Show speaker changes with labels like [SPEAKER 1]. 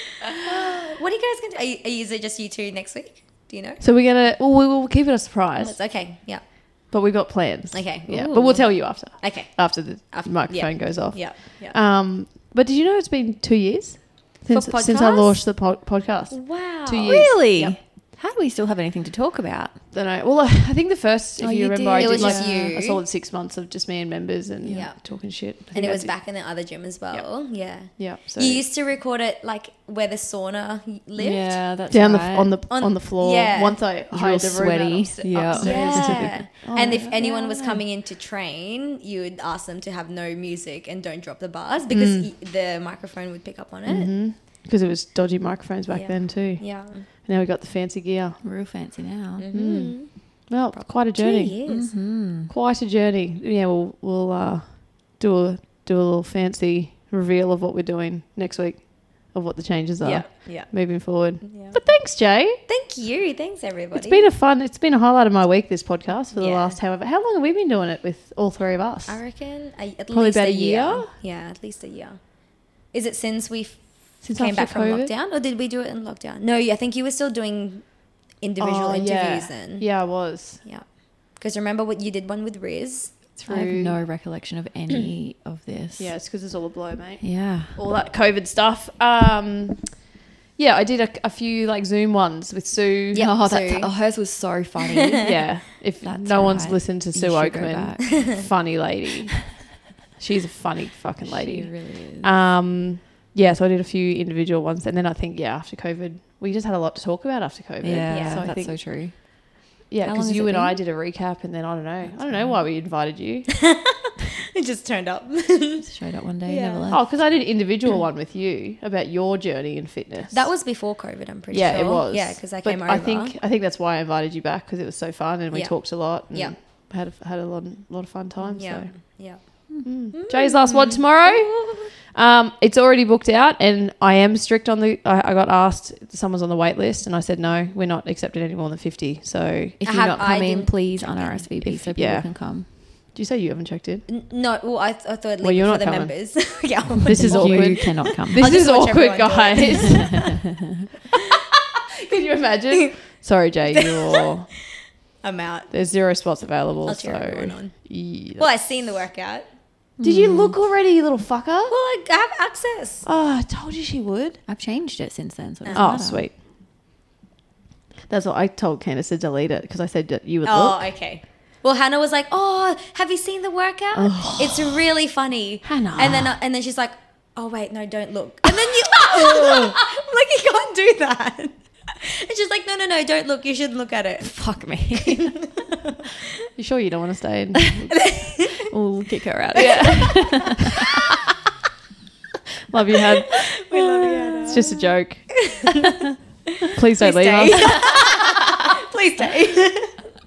[SPEAKER 1] are you guys going to? Are you, is it just you two next week? Do you know?
[SPEAKER 2] so we're gonna. Well, we will keep it a surprise,
[SPEAKER 1] It's okay. Yeah.
[SPEAKER 2] but we've got plans.
[SPEAKER 1] Okay.
[SPEAKER 2] Yeah, but we'll
[SPEAKER 1] Ooh.
[SPEAKER 2] tell you after
[SPEAKER 1] Okay.
[SPEAKER 2] after the
[SPEAKER 1] After-
[SPEAKER 2] microphone goes off.
[SPEAKER 1] Yeah. Yeah.
[SPEAKER 2] Oh. Um, but did you know it's been two years
[SPEAKER 1] For
[SPEAKER 2] since since I
[SPEAKER 1] podcasts?
[SPEAKER 2] launched the po- podcast?
[SPEAKER 1] wow.
[SPEAKER 2] two years.
[SPEAKER 3] Really?
[SPEAKER 2] Yep.
[SPEAKER 3] How do we still have anything to talk about?
[SPEAKER 2] Then I well, I I think the first, if
[SPEAKER 3] Oh,
[SPEAKER 2] you,
[SPEAKER 3] you
[SPEAKER 2] remember, I
[SPEAKER 3] did.
[SPEAKER 2] did
[SPEAKER 1] It was
[SPEAKER 2] like
[SPEAKER 1] just you.
[SPEAKER 2] a solid six months of just me and members and
[SPEAKER 1] Yeah.
[SPEAKER 2] talking shit. I think
[SPEAKER 1] And it
[SPEAKER 2] I
[SPEAKER 1] was
[SPEAKER 2] did-
[SPEAKER 1] back in the other gym as well. Yeah.
[SPEAKER 2] Yeah, so
[SPEAKER 1] You used to record it like where the sauna lived.
[SPEAKER 3] Yeah, that's
[SPEAKER 2] down
[SPEAKER 3] right.
[SPEAKER 2] the on the
[SPEAKER 1] On-
[SPEAKER 2] on, the floor.
[SPEAKER 1] yeah.
[SPEAKER 2] Once I
[SPEAKER 3] Real
[SPEAKER 2] hired the room
[SPEAKER 3] sweaty.
[SPEAKER 2] out upsta-
[SPEAKER 3] Yeah.
[SPEAKER 2] upstairs to the-
[SPEAKER 1] Yeah.
[SPEAKER 2] Oh
[SPEAKER 1] and
[SPEAKER 2] my
[SPEAKER 1] if
[SPEAKER 2] God.
[SPEAKER 1] anyone was coming in to train, you would ask them to have no music and don't drop the bars because
[SPEAKER 2] Mm.
[SPEAKER 1] y- the microphone would pick up on
[SPEAKER 2] Mm-hmm.
[SPEAKER 1] it.
[SPEAKER 2] because it was dodgy microphones back
[SPEAKER 1] Yeah.
[SPEAKER 2] then too.
[SPEAKER 1] Yeah.
[SPEAKER 2] Now we got the fancy gear.
[SPEAKER 3] real fancy now.
[SPEAKER 2] Mm.
[SPEAKER 1] Mm-hmm.
[SPEAKER 2] Well, quite a
[SPEAKER 1] Two
[SPEAKER 2] Uh-huh. journey. Mm-hmm.
[SPEAKER 1] years.
[SPEAKER 3] Mm-hmm.
[SPEAKER 2] Quite a journey. Yeah, we'll we'll uh, do a do a little fancy reveal of what we're doing next week, of what the changes are
[SPEAKER 1] Yeah. Yeah.
[SPEAKER 2] moving forward.
[SPEAKER 1] Yeah.
[SPEAKER 2] But thanks, Jay.
[SPEAKER 1] Thank you. Thanks, everybody.
[SPEAKER 2] It's been a fun. It's been a highlight of my week. This podcast for the
[SPEAKER 1] Yeah.
[SPEAKER 2] last however. How long have we been doing it with all three of us?
[SPEAKER 1] I reckon a, at
[SPEAKER 2] Probably
[SPEAKER 1] least
[SPEAKER 2] about
[SPEAKER 1] a
[SPEAKER 2] a
[SPEAKER 1] year.
[SPEAKER 2] year?
[SPEAKER 1] Yeah, at least a year. Is it since we f-
[SPEAKER 2] Since
[SPEAKER 1] came
[SPEAKER 2] after
[SPEAKER 1] back from
[SPEAKER 2] COVID?
[SPEAKER 1] lockdown, or did we do it in lockdown? No, I think you were still doing individual
[SPEAKER 2] Oh,
[SPEAKER 1] interviews
[SPEAKER 2] yeah.
[SPEAKER 1] then.
[SPEAKER 2] Yeah, I was.
[SPEAKER 1] Yeah. Because remember what you did one with Riz?
[SPEAKER 2] Through.
[SPEAKER 3] I have no recollection of any of this.
[SPEAKER 2] Yeah, it's because it's all a blow, mate.
[SPEAKER 3] Yeah.
[SPEAKER 2] All that COVID stuff. Um, yeah, I did a, a few like Zoom ones with Sue.
[SPEAKER 1] Yeah,
[SPEAKER 3] oh,
[SPEAKER 1] so-
[SPEAKER 3] that, oh, hers was so funny.
[SPEAKER 2] yeah. If
[SPEAKER 3] That's
[SPEAKER 2] no one's
[SPEAKER 3] right.
[SPEAKER 2] listened to
[SPEAKER 3] You
[SPEAKER 2] Sue
[SPEAKER 3] should go
[SPEAKER 2] Oakman,
[SPEAKER 3] back.
[SPEAKER 2] funny lady. She's a funny fucking lady.
[SPEAKER 3] She really is.
[SPEAKER 2] Um, yeah, so I did a few individual ones, and then I think yeah, after COVID, we just had a lot to talk about after COVID.
[SPEAKER 3] yeah,
[SPEAKER 1] yeah,
[SPEAKER 2] so I think
[SPEAKER 3] that's so true.
[SPEAKER 2] yeah,
[SPEAKER 3] How long
[SPEAKER 2] because
[SPEAKER 3] has
[SPEAKER 2] you
[SPEAKER 3] it
[SPEAKER 2] and
[SPEAKER 3] been?
[SPEAKER 2] I did a recap, and then I don't know, I don't know why we invited you.
[SPEAKER 1] It just turned up.
[SPEAKER 3] Just showed up one day,
[SPEAKER 1] Yeah.
[SPEAKER 3] never left.
[SPEAKER 2] oh, because I did an individual one with you about your journey in fitness.
[SPEAKER 1] that was before COVID, I'm pretty
[SPEAKER 2] yeah,
[SPEAKER 1] sure.
[SPEAKER 2] it was.
[SPEAKER 1] Yeah, because I
[SPEAKER 2] But
[SPEAKER 1] came over.
[SPEAKER 2] I think I think that's why I invited you back because it was so fun and we
[SPEAKER 1] Yeah.
[SPEAKER 2] talked a lot. And
[SPEAKER 1] Yeah.
[SPEAKER 2] had a, had a lot lot of fun time.
[SPEAKER 1] Yeah.
[SPEAKER 2] So.
[SPEAKER 1] Yeah.
[SPEAKER 2] Mm. Jay's last one tomorrow. Um, it's already booked out, and I am strict on the. I, I got asked if someone's on the wait list, and I said no, we're not accepting any more than fifty. So
[SPEAKER 3] If
[SPEAKER 1] I
[SPEAKER 3] you're
[SPEAKER 1] have-
[SPEAKER 3] not
[SPEAKER 1] I
[SPEAKER 3] coming,
[SPEAKER 1] didn't
[SPEAKER 3] please on RSVP so people
[SPEAKER 2] yeah.
[SPEAKER 3] can come.
[SPEAKER 2] do you say you haven't checked in?
[SPEAKER 1] N- No, well, I, th- I thought I'd leave
[SPEAKER 2] Well, you're not
[SPEAKER 1] it for the
[SPEAKER 2] coming.
[SPEAKER 1] members. yeah.
[SPEAKER 2] This is
[SPEAKER 3] you
[SPEAKER 2] awkward.
[SPEAKER 3] cannot come.
[SPEAKER 2] This
[SPEAKER 1] just
[SPEAKER 2] is
[SPEAKER 1] watch
[SPEAKER 2] awkward,
[SPEAKER 1] everyone do
[SPEAKER 2] guys. Can you imagine? Sorry, Jay, you're
[SPEAKER 1] I'm out.
[SPEAKER 2] there's zero spots available.
[SPEAKER 1] I'll
[SPEAKER 2] so
[SPEAKER 1] cheer everyone on.
[SPEAKER 2] Yeah.
[SPEAKER 1] Well, I've seen the workout.
[SPEAKER 2] did you look already, you little fucker?
[SPEAKER 1] Well, I I have access.
[SPEAKER 2] Oh, I told you she would.
[SPEAKER 3] I've changed it since then. So it doesn't
[SPEAKER 2] Oh,
[SPEAKER 3] matter.
[SPEAKER 2] sweet. That's what I told Candice to delete it because I said that you would look.
[SPEAKER 1] Oh, okay. Well, Hannah was like, "Oh, have you seen the workout? It's really funny."
[SPEAKER 3] Hannah.
[SPEAKER 1] And then uh, and then she's like, "Oh wait, no, don't look." And then you I'm like you can't do that. And she's like, no, no, no, don't look. You shouldn't look at it.
[SPEAKER 3] Fuck me.
[SPEAKER 2] You sure you don't want to stay? In-
[SPEAKER 3] we'll kick her out.
[SPEAKER 2] yeah. Love you, Had.
[SPEAKER 1] We love you. Hannah.
[SPEAKER 2] It's just a joke. Please don't
[SPEAKER 1] Please
[SPEAKER 2] leave us.
[SPEAKER 1] stay. Please stay.